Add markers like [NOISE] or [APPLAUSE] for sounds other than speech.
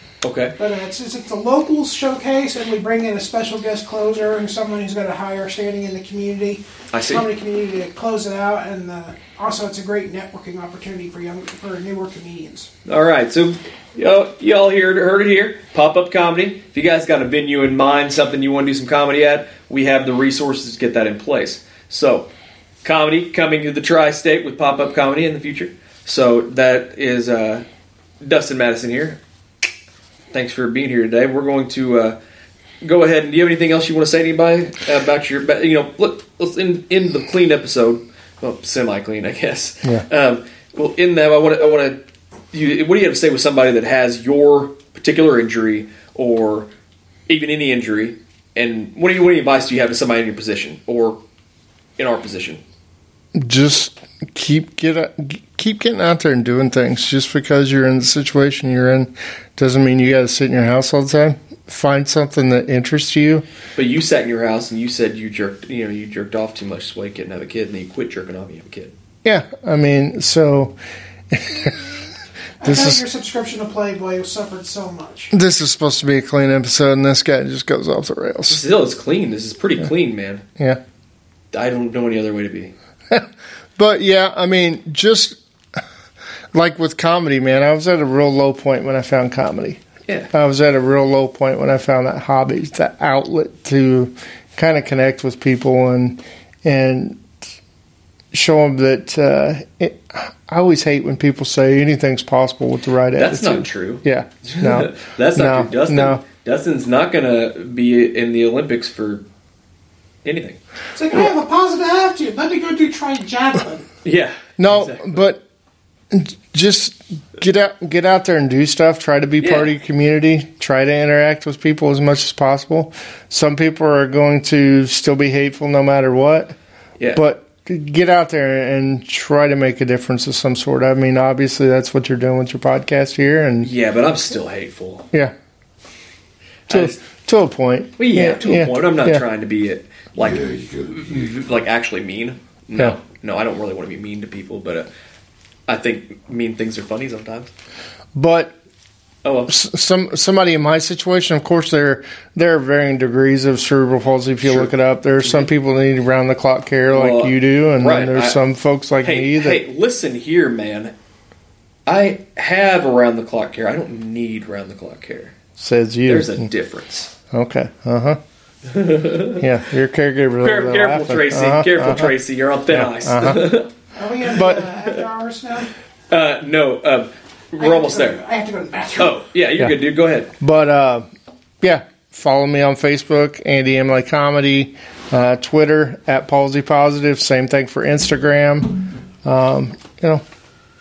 Okay, But uh, it's, it's, it's a locals showcase, and we bring in a special guest closer, who's someone who's got a higher standing in the community, I see. comedy community, to close it out. And uh, also, it's a great networking opportunity for young for newer comedians. all right. So. Yo, y'all heard, heard it here. Pop up comedy. If you guys got a venue in mind, something you want to do some comedy at, we have the resources to get that in place. So, comedy coming to the tri state with pop up comedy in the future. So, that is uh, Dustin Madison here. Thanks for being here today. We're going to uh, go ahead. And do you have anything else you want to say to anybody about your? about- You know, look, let's end, end the clean episode. Well, semi-clean, I guess. Yeah. Um, well, in that, I want to. I want to. You, what do you have to say with somebody that has your particular injury or even any injury? And what do you, what advice do you have to somebody in your position or in our position? Just keep get keep getting out there and doing things. Just because you're in the situation you're in doesn't mean you got to sit in your house all the time. Find something that interests you. But you sat in your house and you said you jerked. You know, you jerked off too much, so why you couldn't have a kid, and then you quit jerking off, and you have a kid. Yeah, I mean, so I This know is- your subscription to Playboy suffered so much. This is supposed to be a clean episode, and this guy just goes off the rails. Still, it's clean. This is pretty clean, man. Yeah. I don't know any other way to be. But yeah, I mean, just [LAUGHS] like with comedy, man, I was at a real low point when I found comedy. Yeah. I was at a real low point when I found that hobby, that outlet to kind of connect with people and and show them that. Uh, it, I always hate when people say anything's possible with the right That's attitude. not true. [LAUGHS] Yeah, no, That's not No. true. Dustin, No. Dustin's not going to be in the Olympics for anything. It's like I have a positive attitude. Let me go do try javelin. Yeah. No, Exactly. but just get out, get out there and do stuff. Try to be Yeah. part of your community. Try to interact with people as much as possible. Some people are going to still be hateful no matter what, Yeah. but get out there and try to make a difference of some sort. I mean, obviously that's what you're doing with your podcast here, and yeah, but I'm still hateful. yeah, to, just- to a point. Well, yeah, to yeah, a point. I'm not yeah. trying to be it like like actually mean. No. Yeah. No, I don't really want to be mean to people, but uh, I think mean things are funny sometimes. but Oh, well. s- some somebody in my situation, of course, there there are varying degrees of cerebral palsy. If you Sure. look it up, there are some people that need round the clock care like Well, you do, and right, then there's I- some folks like me Hey, that hey, listen here, man. I have around the clock care. I don't need round the clock care. says you. There's a difference. okay, [LAUGHS] uh huh. yeah, your caregiver. Care- they're careful, laughing. Tracy. Uh-huh, careful, uh-huh. Tracy. You're on thin Yeah, ice. uh uh-huh. Are we in But- uh, after hours now? [LAUGHS] no, um, I have we're to almost go- there. I have to go to the bathroom. Oh, yeah, you're Yeah. good, dude. Go ahead. But uh, yeah, follow me on Facebook, Andy Emily Comedy, uh, Twitter at Palsy Positive. Same thing for Instagram. Um, you know,